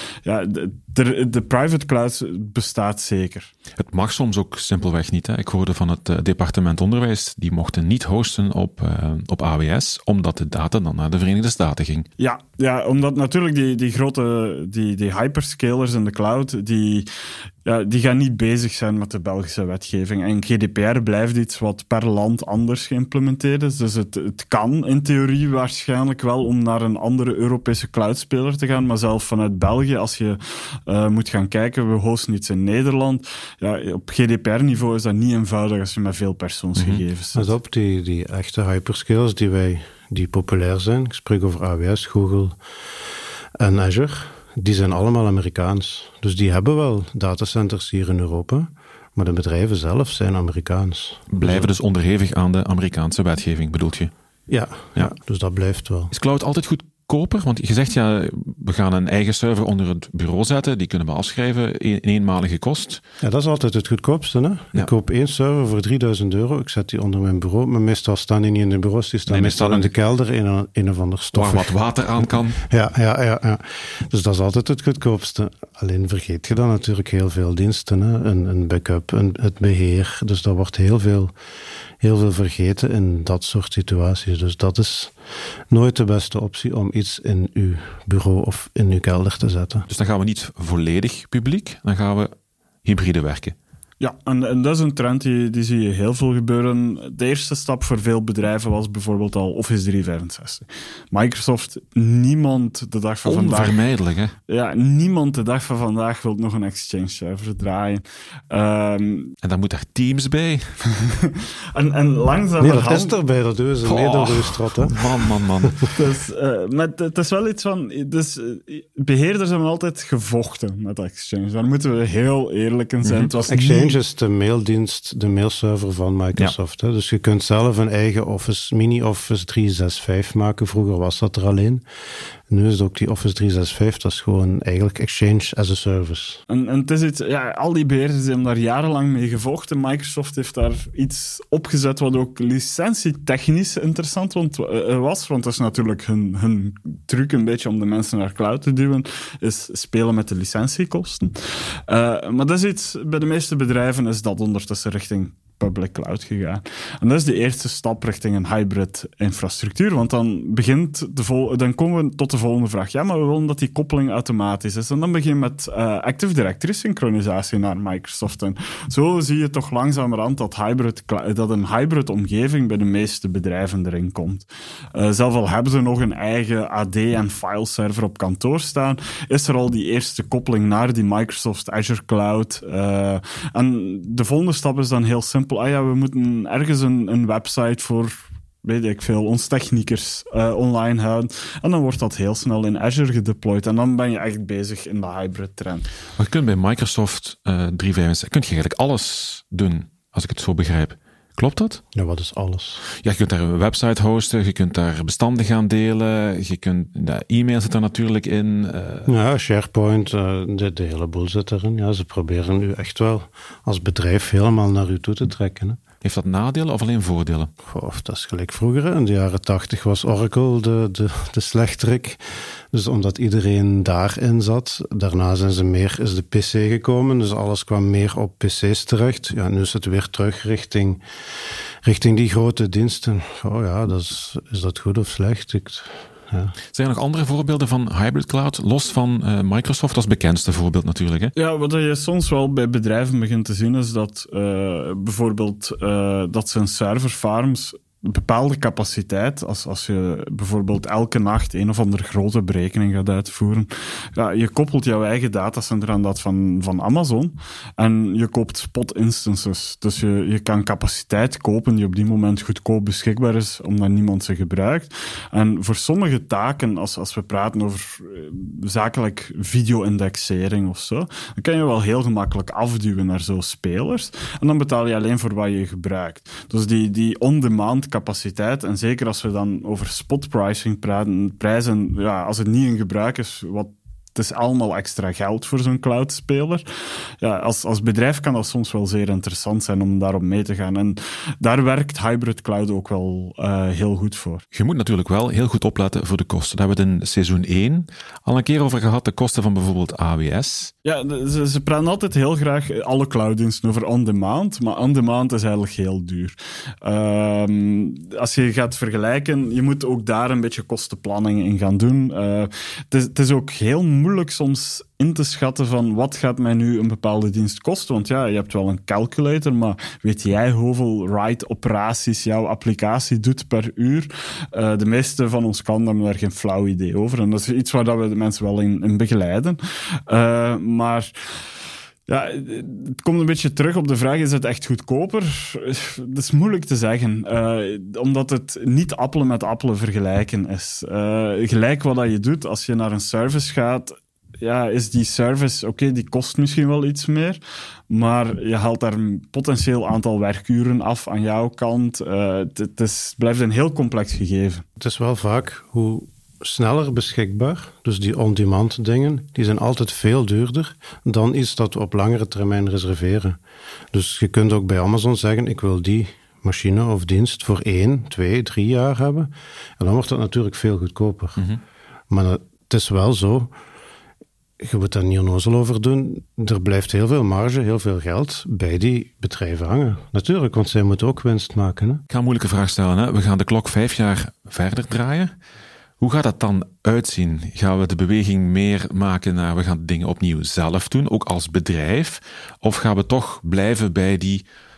Ja, de, de, de private cloud bestaat zeker. Het mag soms ook simpelweg niet. Hè. Ik hoorde van het uh, departement onderwijs, die mochten niet hosten op, uh, op AWS, omdat de data dan naar de Verenigde Staten ging. Ja, ja omdat natuurlijk die, die grote die, die hyperscalers in de cloud, die die, ja, die gaan niet bezig zijn met de Belgische wetgeving. En GDPR blijft iets wat per land anders geïmplementeerd is. Dus het, het kan in theorie waarschijnlijk wel om naar een andere Europese cloudspeler te gaan. Maar zelf vanuit België, als je uh, moet gaan kijken, we hosten iets in Nederland. Ja, op GDPR-niveau is dat niet eenvoudig als je met veel persoonsgegevens zit. op, die, die echte hyperscalers die wij die populair zijn. Ik spreek over AWS, Google en Azure die zijn allemaal Amerikaans. Dus die hebben wel datacenters hier in Europa. Maar de bedrijven zelf zijn Amerikaans. Blijven dus onderhevig aan de Amerikaanse wetgeving, bedoelt je? Ja, ja. ja dus dat blijft wel. Is cloud altijd goed koper? Want je zegt ja, we gaan een eigen server onder het bureau zetten, die kunnen we afschrijven in eenmalige kost. Ja, dat is altijd het goedkoopste. Hè? Ja. Ik koop één server voor 3000 euro, ik zet die onder mijn bureau, maar meestal staan die niet in de bureaus, die staan nee, meestal in de kelder in een, een of ander stof. Waar wat water aan kan. ja, ja, ja, ja. Dus dat is altijd het goedkoopste. Alleen vergeet je dan natuurlijk heel veel diensten. Hè? Een, een backup, een, het beheer. Dus dat wordt heel veel heel veel vergeten in dat soort situaties. Dus dat is nooit de beste optie om iets in uw bureau of in uw kelder te zetten. Dus dan gaan we niet volledig publiek, dan gaan we hybride werken. Ja, en, en, dat is een trend die, die zie je heel veel gebeuren. De eerste stap voor veel bedrijven was bijvoorbeeld al Office 365. Microsoft, niemand de dag van vandaag... Onvermijdelijk, hè? Ja, niemand de dag van vandaag wil nog een Exchange server draaien. Um, en dan moet er Teams bij. en, en langzaam... Nee, dat is erbij, dat doen ze. Nee, dat is hè? Man, man, man. dus, uh, met, het is wel iets van... Dus, beheerders hebben altijd gevochten met Exchange. Daar moeten we heel eerlijk in zijn. Mm -hmm. Het was Exchange is de maildienst, de mailserver van Microsoft. Hè? Dus je kunt zelf een eigen Office, mini-Office 365 maken. Vroeger was dat er alleen. Nu is het ook die Office 365, dat is gewoon eigenlijk Exchange as a Service. En, en het is iets, ja, al die beheerders hebben daar jarenlang mee gevochten. Microsoft heeft daar iets opgezet wat ook licentietechnisch interessant want, uh, was. Want dat is natuurlijk hun, hun truc een beetje om de mensen naar cloud te duwen, is spelen met de licentiekosten. Uh, maar dat is iets, bij de meeste bedrijven is dat ondertussen richting public cloud gegaan. En dat is de eerste stap richting een hybrid infrastructuur, want dan, begint de vol dan komen we tot de volgende vraag. Ja, maar we willen dat die koppeling automatisch is. En dan begin je met uh, Active Directory synchronisatie naar Microsoft. En zo zie je toch langzamerhand dat, hybrid, dat een hybrid omgeving bij de meeste bedrijven erin komt. Uh, zelf al hebben ze nog een eigen AD en file server op kantoor staan, is er al die eerste koppeling naar die Microsoft Azure Cloud. Uh, en de volgende stap is dan heel simpel ah ja, we moeten ergens een, een website voor weet ik veel, ons techniekers uh, online houden. En dan wordt dat heel snel in Azure gedeployed. En dan ben je echt bezig in de hybrid trend. Maar je kunt bij Microsoft uh, 365 kun je eigenlijk alles doen, als ik het zo begrijp. Klopt dat? Ja, wat is alles? Ja, je kunt daar een website hosten, je kunt daar bestanden gaan delen, je kunt, e-mail zit er natuurlijk in. Uh... Ja, SharePoint, uh, de, de, hele boel zit erin. Ja, ze proberen u echt wel als bedrijf helemaal naar u toe te trekken. Hè? Heeft dat nadelen of alleen voordelen? Goh, dat is gelijk vroeger. In de jaren tachtig was Oracle de, de, de. Dus omdat iedereen daarin zat. Daarna zijn ze meer, is de PC gekomen. Dus alles kwam meer op PC's terecht. Ja, nu is het weer terug richting, richting die grote diensten. Oh ja, dat is, is dat goed of slecht? Ik, ja. Zijn er nog andere voorbeelden van hybrid cloud, los van uh, Microsoft als bekendste voorbeeld natuurlijk? Hè? Ja, wat je soms wel bij bedrijven begint te zien is dat uh, bijvoorbeeld uh, dat zijn serverfarms bepaalde capaciteit. Als, als je bijvoorbeeld elke nacht een of andere grote berekening gaat uitvoeren. Ja, je koppelt jouw eigen datacenter aan dat van, van Amazon. En je koopt spot instances. Dus je, je kan capaciteit kopen die op die moment goedkoop beschikbaar is, omdat niemand ze gebruikt. En voor sommige taken, als, als we praten over eh, zakelijk video-indexering of zo, dan kan je wel heel gemakkelijk afduwen naar zo'n spelers. En dan betaal je alleen voor wat je gebruikt. Dus die, die on-demand capaciteit. En zeker als we dan over spot pricing praten, prijzen, ja, als het niet in gebruik is, wat het is allemaal extra geld voor zo'n cloud-speler. Ja, als, als bedrijf kan dat soms wel zeer interessant zijn om daarop mee te gaan. En daar werkt hybrid cloud ook wel uh, heel goed voor. Je moet natuurlijk wel heel goed opletten voor de kosten. Daar hebben we het in seizoen 1 al een keer over gehad, de kosten van bijvoorbeeld AWS. Ja, ze, ze praten altijd heel graag alle clouddiensten over on-demand, maar on-demand is eigenlijk heel duur. Um, als je gaat vergelijken, je moet ook daar een beetje kostenplanning in gaan doen. Uh, het, is, het is ook heel moeilijk moeilijk soms in te schatten van wat gaat mij nu een bepaalde dienst kosten. Want ja, je hebt wel een calculator, maar weet jij hoeveel write-operaties jouw applicatie doet per uur? Uh, de meeste van ons kan daar geen flauw idee over. En dat is iets waar we de mensen wel in, begeleiden. Uh, maar... Ja, het komt een beetje terug op de vraag: is het echt goedkoper? Dat is moeilijk te zeggen, uh, omdat het niet appelen met appelen vergelijken is. Uh, gelijk wat dat je doet als je naar een service gaat, ja, is die service, oké, die kost misschien wel iets meer, maar je haalt daar een potentieel aantal werkuren af aan jouw kant. Uh, het, is, blijft een heel complex gegeven. Het is wel vaak hoe sneller beschikbaar. Dus die on-demand dingen, die zijn altijd veel duurder dan iets dat we op langere termijn reserveren. Dus je kunt ook bij Amazon zeggen, ik wil die machine of dienst voor één, twee, drie jaar hebben. En dan wordt dat natuurlijk veel goedkoper. Mm -hmm. Maar het is wel zo, je moet daar niet onnozel over doen. Er blijft heel veel marge, heel veel geld bij die bedrijven hangen. Natuurlijk, want zij moeten ook winst maken. Hè? Ik ga een moeilijke vraag stellen. Hè? We gaan de klok vijf jaar verder draaien. Hoe gaat dat dan uitzien? Gaan we de beweging meer maken naar we gaan dingen opnieuw zelf doen, ook als bedrijf? Of gaan we toch blijven bij die